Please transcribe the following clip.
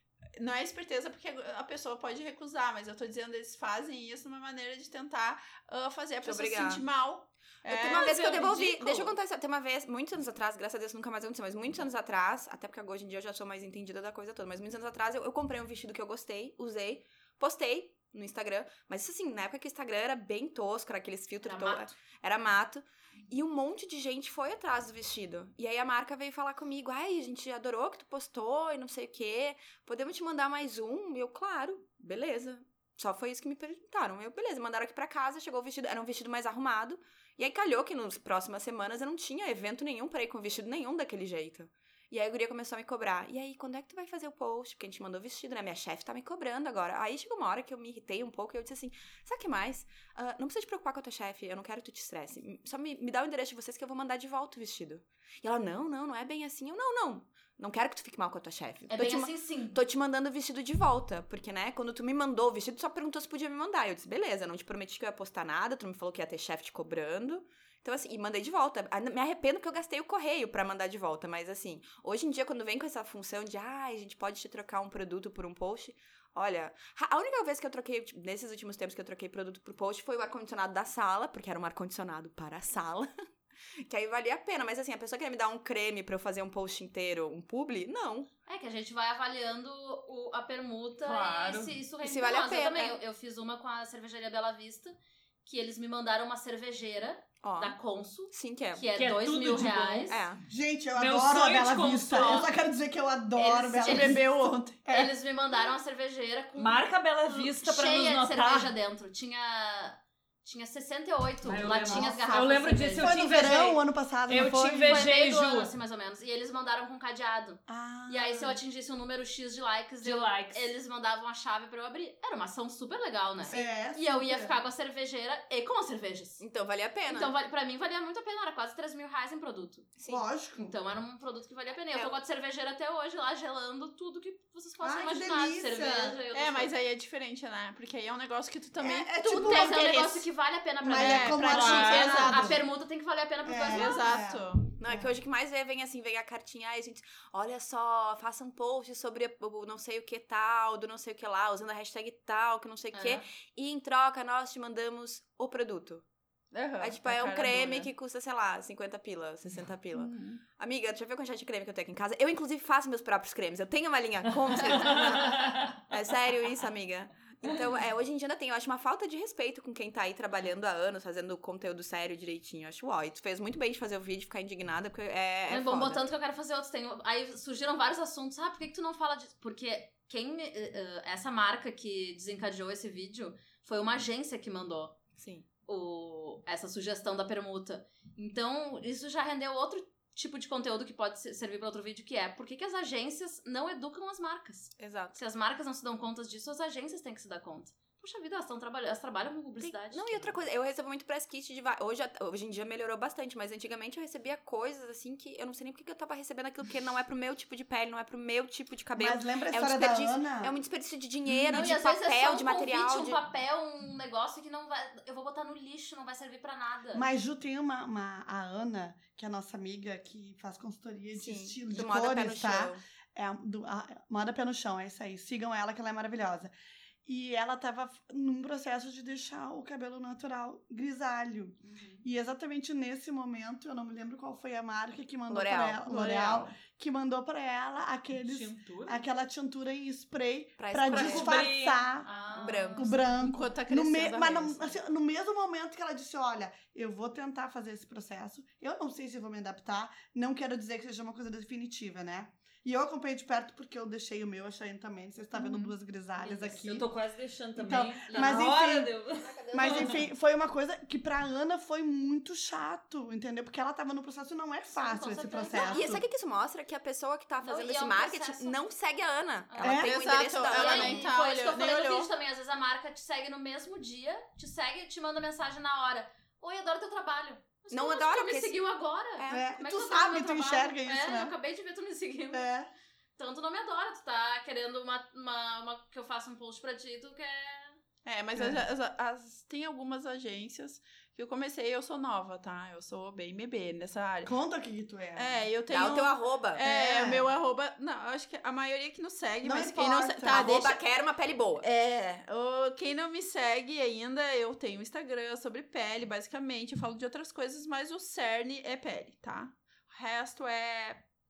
não é esperteza porque a pessoa pode recusar, mas eu tô dizendo, eles fazem isso de uma maneira de tentar ah, fazer a Te pessoa se obrigar. sentir mal. Eu É, tenho uma vez mas que eu é devolvi. ridículo. Deixa eu contar isso. Tem uma vez, muitos anos atrás, graças a Deus nunca mais aconteceu, mas muitos anos atrás, até porque hoje em dia eu já sou mais entendida da coisa toda, mas muitos anos atrás eu, eu comprei um vestido que eu gostei, usei, postei no Instagram. Mas isso assim, na época que o Instagram era bem tosco, era aqueles filtros Era to- era mato. E um monte de gente foi atrás do vestido. E aí a marca veio falar comigo: ai, a gente adorou que tu postou e não sei o quê. Podemos te mandar mais um? E eu, claro, beleza. Só foi isso que me perguntaram. Eu, beleza, mandaram aqui pra casa, chegou o vestido, era um vestido mais arrumado. E aí calhou que nas próximas semanas eu não tinha evento nenhum pra ir com vestido nenhum daquele jeito. E aí a guria começou a me cobrar. E aí, quando é que tu vai fazer o post? Porque a gente mandou vestido, né? Minha chefe tá me cobrando agora. Aí chegou uma hora que eu me irritei um pouco e eu disse assim: sabe o que mais? Ah, não precisa te preocupar com a tua chefe, eu não quero que tu te estresse. M- Só me, me dá o endereço de vocês que eu vou mandar de volta o vestido. E ela, não, não, não é bem assim. Eu, não, não. Não quero que tu fique mal com a tua chefe. Então, É tô, bem te ma- assim, sim. tô te mandando o vestido de volta. Porque, né, quando tu me mandou o vestido, tu só perguntou se podia me mandar. Eu disse, beleza, não te prometi que eu ia postar nada, tu me falou que ia ter chefe te cobrando. Então, assim, e mandei de volta. Ah, Me arrependo que eu gastei o correio pra mandar de volta. Mas, assim, hoje em dia, quando vem com essa função de, ai, a gente pode te trocar um produto por um post, Olha, ra- a única vez que eu troquei, tipo, nesses últimos tempos que eu troquei produto por post foi o ar-condicionado da sala, porque era um ar-condicionado para a sala. Que aí valia a pena, mas assim, a pessoa queria me dar um creme pra eu fazer um post inteiro, um publi? Não. É que a gente vai avaliando o- a permuta Claro. e se isso E rende se pra vale a nós. Eu pena, também, é. eu, eu fiz uma com a cervejaria Bela Vista, que eles me mandaram uma cervejeira Ó, da Consul, sim que é. que é Que é dois tudo mil de bom. reais. É. Gente, eu Meu adoro a sonho de Bela consumo. Vista. Eu só quero dizer que eu adoro Eles- Bela eles- Vista. Bebeu ontem. É. Eles me mandaram uma cervejeira com Marca Bela Vista pra cheia nos de notar. cerveja dentro. Tinha, tinha 68 Ah, eu latinhas, lembro. garrafas. Eu lembro de disso, eu Foi te no invejei. verão, ano passado, Eu não te foi? invejei. Foi meio do Ju. ano, assim, mais ou menos. E eles mandaram com cadeado. Ah. E aí, se eu atingisse um número X de likes, De eu- likes. eles mandavam a chave pra eu abrir. Era uma ação super legal, né? É, E eu super. ia ficar com a cervejeira e com as cervejas. Então valia a pena. Então, vale- pra mim, valia muito a pena. Era quase 3 mil reais em produto. sim. Lógico. Então, era um produto que valia a pena. E É. Eu tô com a cervejeira até hoje lá, gelando tudo que vocês possam Ai, que imaginar. de delícia. Cerveja e outras É, mas coisas. aí é diferente, né? Porque aí é um negócio que tu também... É, é tu tipo Tem- tem é um interesse. negócio que vale a pena pra Mas mim. é como pra ar ti, Exato. condicionado. A permuta tem que valer a pena pros É. dois lados. Exato. Não, é, que hoje o que mais vê, vem assim, vem a cartinha, ai, gente, olha só, faça um post sobre o não sei o que tal, do não sei o que lá, usando a hashtag tal, que não sei o que, e em troca nós te mandamos o produto. Aham, é tipo, a é um tá cara creme dura. que custa, sei lá, 50 pila, 60 pila. Uhum. Amiga, deixa eu ver a quantidade de creme que eu tenho aqui em casa. Eu, inclusive, faço meus próprios cremes. Eu tenho uma linha contra. é sério isso, amiga? Então, é, hoje em dia ainda tem, eu acho, uma falta de respeito com quem tá aí trabalhando há anos, fazendo conteúdo sério direitinho. Eu acho, uau, e tu fez muito bem de fazer o vídeo e ficar indignada, porque é. é bom, foda. botando Né, que eu quero fazer outros. Tem, aí surgiram vários assuntos. Ah, por que, que tu não fala disso? Porque quem. me- eh, eh, essa marca que desencadeou esse vídeo foi uma agência que mandou Sim. o, essa sugestão da permuta. Então, isso já rendeu outro tipo de conteúdo que pode ser- servir para outro vídeo, que é por que, que as agências não educam as marcas? Exato. Se as marcas não se dão conta disso, as agências têm que se dar conta. Puxa vida, elas, tão trabalha- elas trabalham com Tem- publicidade. Não, e outra coisa, eu recebo muito press kit de. va- Hoje, at- hoje em dia melhorou bastante, mas antigamente eu recebia coisas assim que eu não sei nem porque que eu tava recebendo aquilo, porque não é pro meu tipo de pele, não é pro meu tipo de cabelo. Mas lembra é a um história da desperdício- Ana? É um desperdício de dinheiro, ah. Não, de e às vezes é papel, só um de material. Convite, de... um papel, um negócio que não vai. Eu vou botar no lixo, não vai servir pra nada. Mas Ju tem uma, uma- a Ana, que é a nossa amiga que faz consultoria de Sim, estilo de do modo pé no cores, tá? chão. É a- do, a- Moda Pé no Chão, é isso aí. Sigam ela, que ela é maravilhosa. E ela tava f- num processo de deixar o cabelo natural grisalho. Uhum. E exatamente nesse momento, eu não me lembro qual foi a marca que mandou pra L'Oréal. um ela, L'Oreal, que mandou pra ela aqueles, Tintura? aquela tintura em spray Pra pra esconder. disfarçar Ah, branco. o branco. Enquanto tá No crescendo. me- a mas no, raiz. assim, no mesmo momento que ela disse, olha, eu vou tentar fazer esse processo, eu não sei se eu vou me adaptar, não quero dizer que seja uma coisa definitiva, né? E eu acompanhei de perto porque eu deixei o meu, a Cheyenne também, vocês estão vendo duas grisalhas aqui. Eu tô quase deixando também. Então, Na mas hora enfim, deu- Mas enfim, foi uma coisa que pra Ana foi muito chato, entendeu? Porque ela tava no processo, não é fácil com esse certeza. processo. E sabe o que isso mostra? Que a pessoa que tá fazendo e é esse um marketing processo. não segue a Ana. Ah. Ela É. tem o Exato, endereço da ela Ana. nem e tá foi é isso que eu olhando, falei nem no olhou. vídeo também. Às vezes a marca te segue no mesmo dia, te segue e te manda mensagem na hora. Oi, adoro teu trabalho. Mas Não como assim adoro, Tu me porque- seguiu agora? É, Como é que tu eu adoro sabe, meu tu trabalho? enxerga é, isso, Eu né? acabei de ver tu me seguindo. É. Então tu não me adora. Tu tá querendo uma, uma, uma- que eu faça um post pra ti, tu quer. É, mas É. as- as- as- tem algumas agências que eu comecei, eu sou nova, tá? Eu sou bem bebê nessa área. Conta o que que tu é. É, eu tenho. Dá o teu arroba. É, É. o meu arroba. Não, acho que a maioria que não segue, Não mas quem não importa. segue. Tá, arroba deixa. quer uma pele boa. É, o- quem não me segue ainda, eu tenho Instagram sobre pele, basicamente. Eu falo de outras coisas, mas o cerne é pele, tá? O resto é.